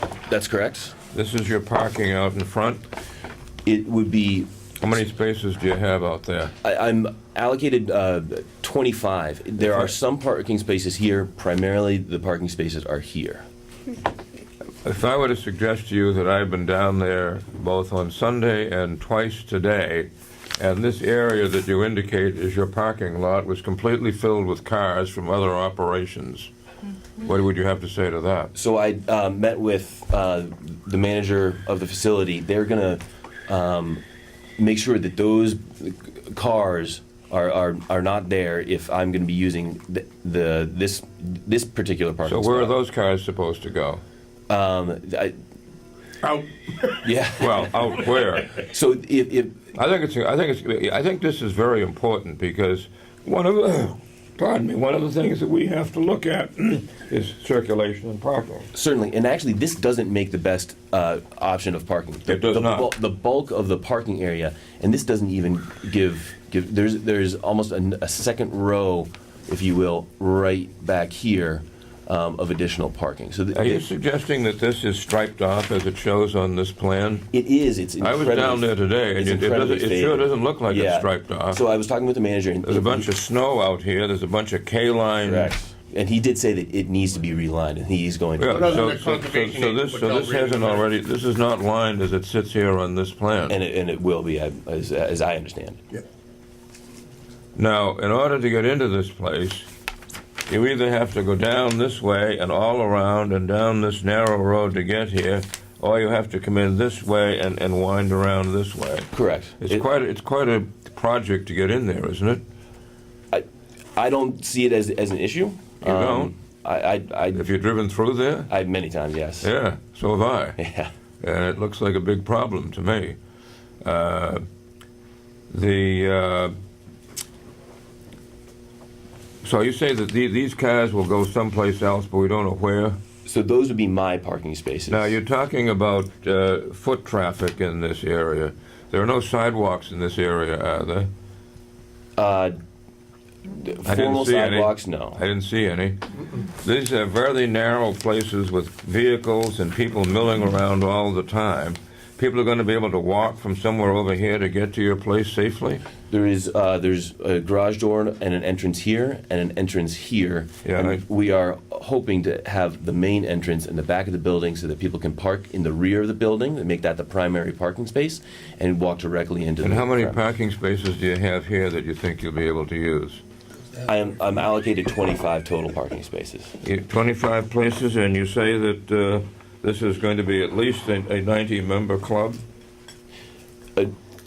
That's correct. This is your parking out in front. It would be, How many spaces do you have out there? I, I'm allocated uh, 25. There are some parking spaces here, primarily the parking spaces are here. If I were to suggest to you that I've been down there both on Sunday and twice today, and this area that you indicate is your parking lot was completely filled with cars from other operations, what would you have to say to that? So I uh, met with uh, the manager of the facility. They're gonna um, make sure that those cars are, are, are not there if I'm gonna be using the, the this this particular So parking. where are spot. those cars supposed to go? Um, I, Out. yeah. Well, out where? So if, if I think it's. I think it's. I think this is very important because one of the, pardon me, one of the things that we have to look at is circulation and parking. Certainly, and actually, this doesn't make the best uh, option of parking. The, It does the, not. bu- the bulk of the parking area, and this doesn't even give give. There's there's almost an, a second row, if you will, right back here, um, of additional parking. So th- Are you it, suggesting that this is striped off as it shows on this plan? it is. It's. I was incredibly- down there today, and it's it, it, doesn't, incredibly it sure faded. doesn't look like Yeah. it's striped off. So I was talking with the manager. And There's a bunch of snow out here. There's a bunch of K line. Correct. And he did say that it needs to be relined, and he's going. Yeah, to Rather so, than so, so, conservation so aid, this which so I'll this read in a hasn't minute. already. This is not lined as it sits here on this plan. And it, and it will be, I- as, as I understand. Now, in order to get into this place, you either have to go down this way and all around and down this narrow road to get here, or you have to come in this way and, and wind around this way. Correct. It's It- quite it's quite a project to get in there, isn't it? I, I don't see it as, as an issue. Um, You don't? I, I, I, Have you driven through there? I many times, yes. Yeah, so have I. Yeah. and it looks like a big problem to me. Uh, the uh, so you say that the, these cars will go someplace else, but we don't know where. So those would be my parking spaces. Now you're talking about uh, foot traffic in this area. There are no sidewalks in this area, are there? uh, formal see any. sidewalks, no. I didn't see any. These are very narrow places with vehicles and people milling around all the time. People are going to be able to walk from somewhere over here to get to your place safely. There is uh, there's a garage door and an entrance here and an entrance here. Yeah, and I- we are hoping to have the main entrance in the back of the building so that people can park in the rear of the building and make that the primary parking space and walk directly into. And the how many front. parking spaces do you have here that you think you'll be able to use? I am I'm allocated 25 total parking spaces. You- 25 places, and you say that uh, this is going to be at least a 90-member club? A Is